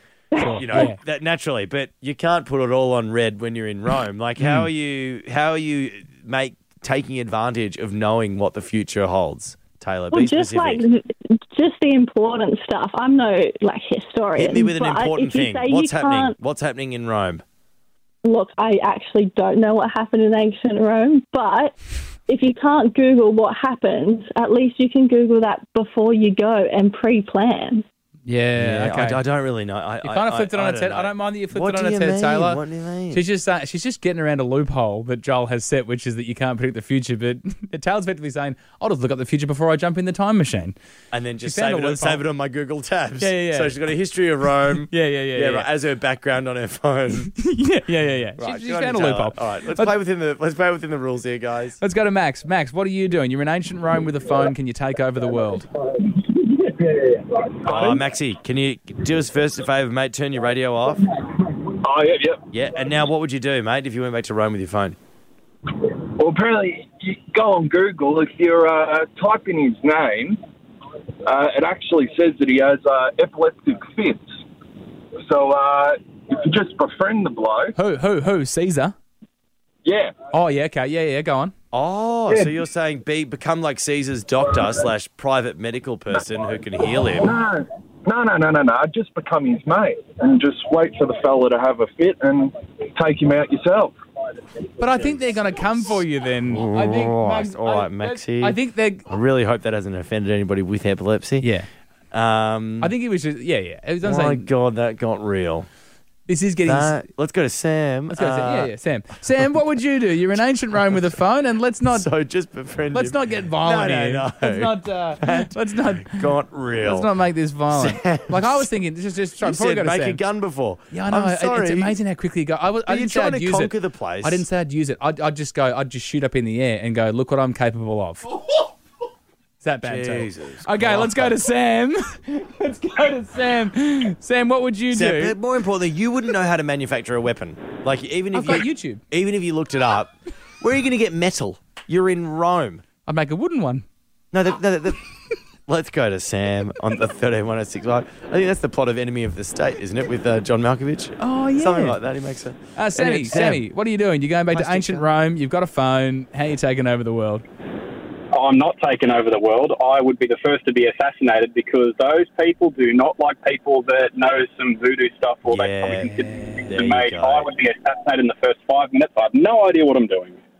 you know, yeah. that naturally. But you can't put it all on red when you're in Rome. Like, how Hmm. are you? How are you make taking advantage of knowing what the future holds, Taylor? Well, be just specific. like just the important stuff. I'm no like historian. Hit me with an but important if you thing. say What's you happening? can't- What's happening in Rome? Look, I actually don't know what happened in ancient Rome, but if you can't Google what happens, at least you can Google that before you go and pre-plan. yeah, okay. I, I don't really know. I, You I- kind of I- flipped it on I its head. I know. don't mind that you flipped What it on do its you head, mean? Taylor. What do you mean? She's just uh, she's just getting around a loophole that Joel has set, which is that you can't predict the future. But Taylor's effectively saying, "I'll just look up the future before I jump in the time machine." and then just found save a it, on, loophole. save it on my Google tabs. Yeah, yeah, yeah. So she's got a history of Rome. Yeah, yeah, yeah, yeah, right, yeah. as her background on her phone. yeah, yeah, yeah, yeah. Right, she, good she's on found a you, Taylor. loophole. All right, let's play within the let's play within the rules here, guys. Let's go to Max. Max, what are you doing? You're in ancient Rome with a phone. Can you take over the world? Oh, Maxi, can you do us first a favour, mate? Turn your radio off. oh yeah yeah. Yeah, and now what would you do, mate, if you went back to Rome with your phone? Well, apparently, you go on Google. If you uh, type in his name, uh, it actually says that he has uh, epileptic fits. So uh, if you just befriend the bloke, Who, who, who? Caesar. yeah, Oh yeah, okay, yeah, yeah. Go on. Oh, so you're saying be become like Caesar's doctor slash private medical person who can heal him? no, no, no, no, no, no. Just become his mate and just wait for the fella to have a fit and take him out yourself. But I think they're going to come for you then. I think, Alright, alright, I- Maxi. I think they're. I really hope that hasn't offended anybody with epilepsy. Yeah, Um, I think he was just. Yeah, yeah. It was, I'm my saying God, that got real. this is getting. That- let's go to Sam. Let's go. Sam. Uh, yeah, yeah, Sam. Sam, what would you do? You're in ancient Rome with a phone, and let's not Uh, So just befriend let's him. not get violent. No, no, here. no. Let's not. Uh, let's not. Got real. Let's not make this violent. Like I was thinking, this is just try. you before we said go to make a Sam. gun before. Yeah, I know. I'm It- sorry. It's amazing how quickly you go. I, was, I Are you didn't say trying I'd to use conquer it. the place? I didn't say I'd use it. I'd, I'd just go. I'd just shoot up in the air and go. Look what I'm capable of. Is that bad? Taylor? Jesus Okay, let's go to Sam. let's go to Sam. Sam, what would you Sam, do? but more importantly, you wouldn't know how to manufacture a weapon. Like even if I've you got YouTube. even if you looked it up, where are you going to get metal? You're in Rome. I'd make a wooden one. No, Ah. the, no, the, the- let's go to Sam on the thirteen one zero six five. I think that's the plot of Enemy of the State, isn't it? With uh, John Malkovich. Oh, yeah. something like that. He makes a Uh, Sammy, Anyway, Sam. Sammy, what are you doing? You're going back to Plastic ancient gun. Rome. You've got a phone. How are you taking over the world? I'm not taking over the world. I would be the first to be assassinated because those people do not like people that know some voodoo stuff or they Yeah, probably consider there themselves you a mage. go. I would be assassinated in the first five minutes. I have no idea what I'm doing.